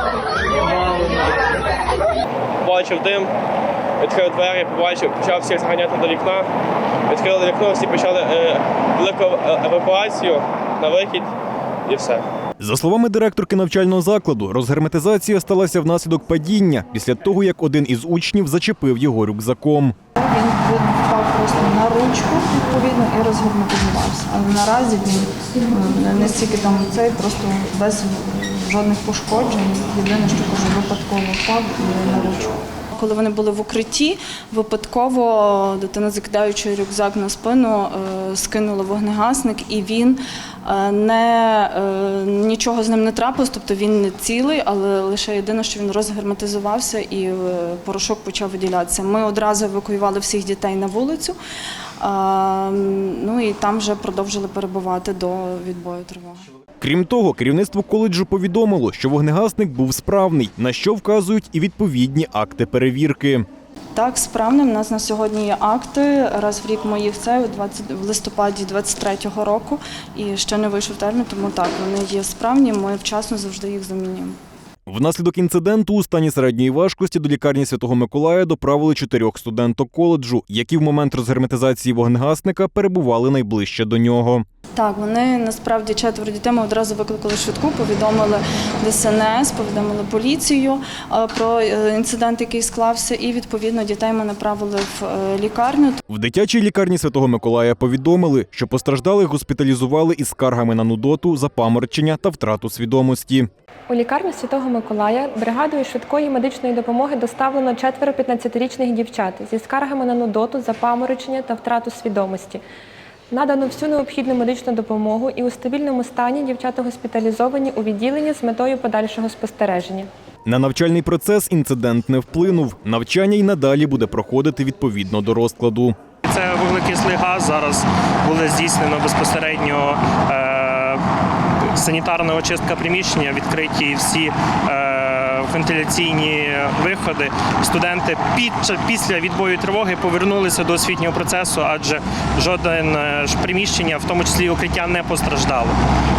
Побачив дим, відкрив двері, побачив, почав всіх заганяти до вікна. Відкрили вікно, всі почали е, велику е, евакуацію на вихід і все. За словами директорки навчального закладу, розгерметизація сталася внаслідок падіння після того, як один із учнів зачепив його рюкзаком. Він впав просто на ручку відповідно і розгерметизувався. Але наразі він м, не стільки там цей, просто без жодних пошкоджень. Єдине, що кажу, випадково впав і на ручку. Коли вони були в укритті, випадково дитина, закидаючи рюкзак на спину, е, скинула вогнегасник, і він е, не е, нічого з ним не трапилось, тобто він не цілий, але лише єдине, що він розгерметизувався і порошок почав виділятися. Ми одразу евакуювали всіх дітей на вулицю. Ну і там вже продовжили перебувати до відбою тривоги. Крім того, керівництво коледжу повідомило, що вогнегасник був справний, на що вказують і відповідні акти перевірки. Так, справним. У нас на сьогодні є акти. Раз в рік ми їх це у 20, в листопаді 23-го року. І ще не вийшов термін, тому так, вони є справні. Ми вчасно завжди їх замінюємо. Внаслідок інциденту у стані середньої важкості до лікарні Святого Миколая доправили чотирьох студенток коледжу, які в момент розгерметизації вогнегасника перебували найближче до нього. Так, вони насправді четверо дітей. Ми одразу викликали швидку, повідомили ДСНС, повідомили поліцію е, про е, інцидент, який склався, і відповідно дітей ми направили в е, лікарню. В дитячій лікарні Святого Миколая повідомили, що постраждалих госпіталізували із скаргами на нудоту, запаморочення та втрату свідомості. У лікарню Святого Миколая бригадою швидкої медичної допомоги доставлено четверо 15-річних дівчат зі скаргами на нудоту, запаморочення та втрату свідомості. Надано всю необхідну медичну допомогу і у стабільному стані дівчата госпіталізовані у відділенні з метою подальшого спостереження. На навчальний процес інцидент не вплинув. Навчання й надалі буде проходити відповідно до розкладу. Це вуглекислий газ. Зараз буде здійснено безпосередньо е, санітарна очистка приміщення, відкриті всі е, вентиляційні виходи. Студенти під після відбою тривоги повернулися до освітнього процесу, адже жоден е, приміщення, в тому числі укриття, не постраждало.